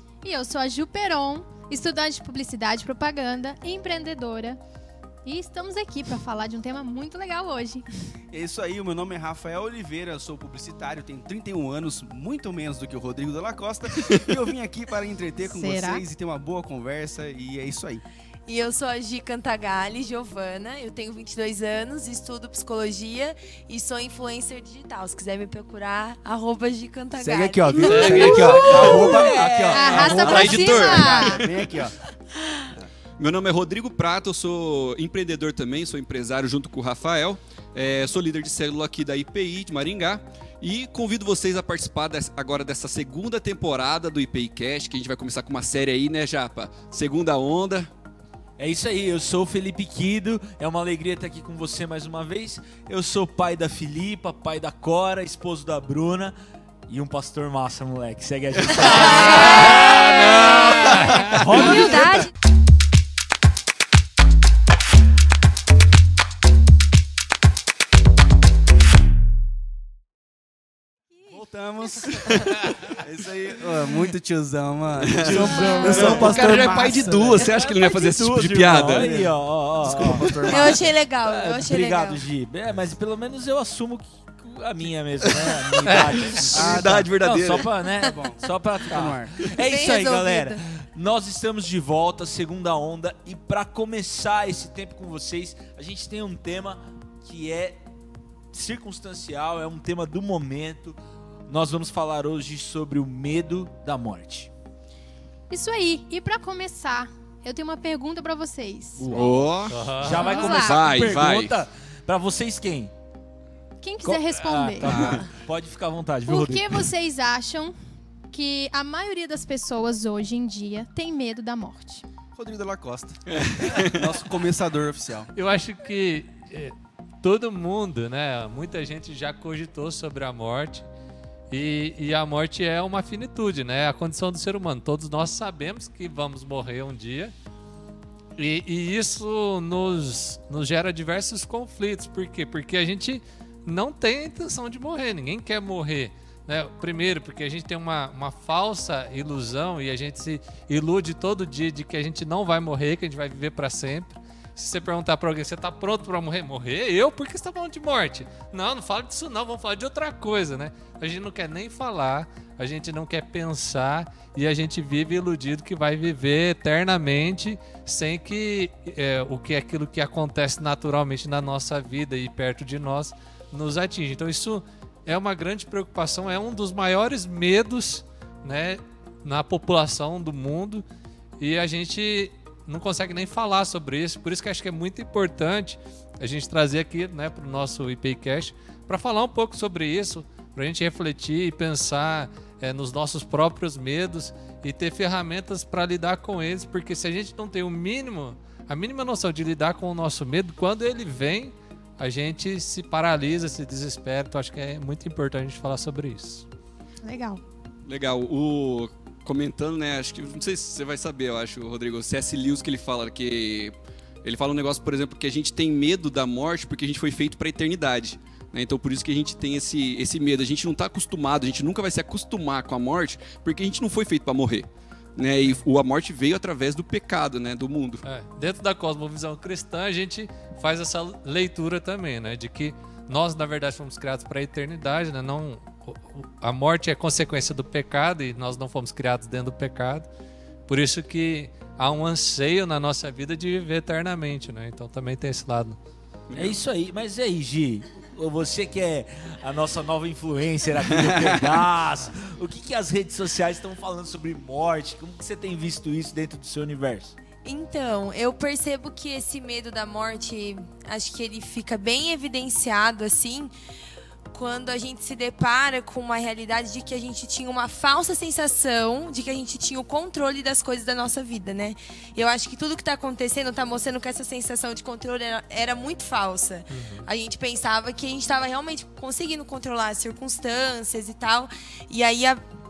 E eu sou a Ju Peron, estudante de publicidade e propaganda e empreendedora. E estamos aqui para falar de um tema muito legal hoje. É isso aí, o meu nome é Rafael Oliveira, eu sou publicitário, tenho 31 anos, muito menos do que o Rodrigo Della Costa, e eu vim aqui para entreter com Será? vocês e ter uma boa conversa, e é isso aí. E eu sou a Gi Cantagalli, Giovana, eu tenho 22 anos, estudo psicologia e sou influencer digital. Se quiser me procurar, arroba Gi Cantagalli. Segue aqui, ó? Segue aqui, ó. Arroba, aqui, ó. Arrasta Olá, pra editor. cima! Vem aqui, ó. Meu nome é Rodrigo Prato, eu sou empreendedor também, sou empresário junto com o Rafael. É, sou líder de célula aqui da IPI de Maringá. E convido vocês a participar des- agora dessa segunda temporada do IPI Cast, que a gente vai começar com uma série aí, né, Japa? Segunda onda. É isso aí, eu sou o Felipe Quido, é uma alegria estar aqui com você mais uma vez. Eu sou pai da Filipa, pai da Cora, esposo da Bruna e um pastor massa, moleque. Segue a gente. Humildade! Voltamos. É isso aí, Ô, muito tiozão, mano. Tiozão, eu sou um o pastor cara já é massa, pai de né? duas, você acha que ele não ia fazer esse tipo de piada? Aí, ó, ó, ó, Desculpa, pastor Eu achei legal, eu achei Obrigado, legal. Gi. É, mas pelo menos eu assumo que- a minha mesmo, né? A minha idade. A verdade verdadeira. Não, só pra, né? bom. Só pra Fica no ficar. ar. É isso aí, galera. Nós estamos de volta, segunda onda, e pra começar esse tempo com vocês, a gente tem um tema que é circunstancial, é um tema do momento. Nós vamos falar hoje sobre o medo da morte. Isso aí. E para começar, eu tenho uma pergunta para vocês. Ó, Já vai Vamos começar lá. vai. pergunta pra vocês quem? Quem quiser responder. Ah, tá. Pode ficar à vontade, Por que vocês acham que a maioria das pessoas hoje em dia tem medo da morte? Rodrigo Della Costa. Nosso começador oficial. Eu acho que é, todo mundo, né, muita gente já cogitou sobre a morte e, e a morte é uma finitude, né, é a condição do ser humano. Todos nós sabemos que vamos morrer um dia e, e isso nos, nos gera diversos conflitos. Por quê? Porque a gente não tem a intenção de morrer, ninguém quer morrer. Né? Primeiro, porque a gente tem uma, uma falsa ilusão e a gente se ilude todo dia de que a gente não vai morrer, que a gente vai viver para sempre. Se você perguntar para alguém, você tá pronto para morrer? Morrer? Eu? Por que você tá falando de morte? Não, não fala disso não, vamos falar de outra coisa, né? A gente não quer nem falar, a gente não quer pensar e a gente vive iludido que vai viver eternamente sem que é, o que é aquilo que acontece naturalmente na nossa vida e perto de nós nos atinge. Então isso é uma grande preocupação, é um dos maiores medos, né, na população do mundo e a gente não consegue nem falar sobre isso. Por isso que acho que é muito importante a gente trazer aqui, né, para o nosso IPCast para falar um pouco sobre isso, para a gente refletir e pensar é, nos nossos próprios medos e ter ferramentas para lidar com eles, porque se a gente não tem o mínimo, a mínima noção de lidar com o nosso medo, quando ele vem, a gente se paralisa, se desespera. Então acho que é muito importante a gente falar sobre isso. Legal. legal. O comentando, né? Acho que não sei se você vai saber, eu acho, Rodrigo. C.S. Lewis que ele fala que ele fala um negócio, por exemplo, que a gente tem medo da morte porque a gente foi feito para eternidade. né? Então por isso que a gente tem esse, esse medo. A gente não está acostumado, a gente nunca vai se acostumar com a morte porque a gente não foi feito para morrer. Né? E a morte veio através do pecado, né? Do mundo. É, dentro da cosmovisão cristã, a gente faz essa leitura também, né? De que nós, na verdade, fomos criados para a eternidade, né? Não, a morte é consequência do pecado e nós não fomos criados dentro do pecado. Por isso que há um anseio na nossa vida de viver eternamente, né? Então também tem esse lado. É isso aí. Mas e aí, Gi? Você que é a nossa nova influencer aqui do Pedaço, o que, que as redes sociais estão falando sobre morte? Como que você tem visto isso dentro do seu universo? Então, eu percebo que esse medo da morte, acho que ele fica bem evidenciado assim, quando a gente se depara com uma realidade de que a gente tinha uma falsa sensação de que a gente tinha o controle das coisas da nossa vida, né? Eu acho que tudo que está acontecendo está mostrando que essa sensação de controle era, era muito falsa. A gente pensava que a gente estava realmente conseguindo controlar as circunstâncias e tal. E aí a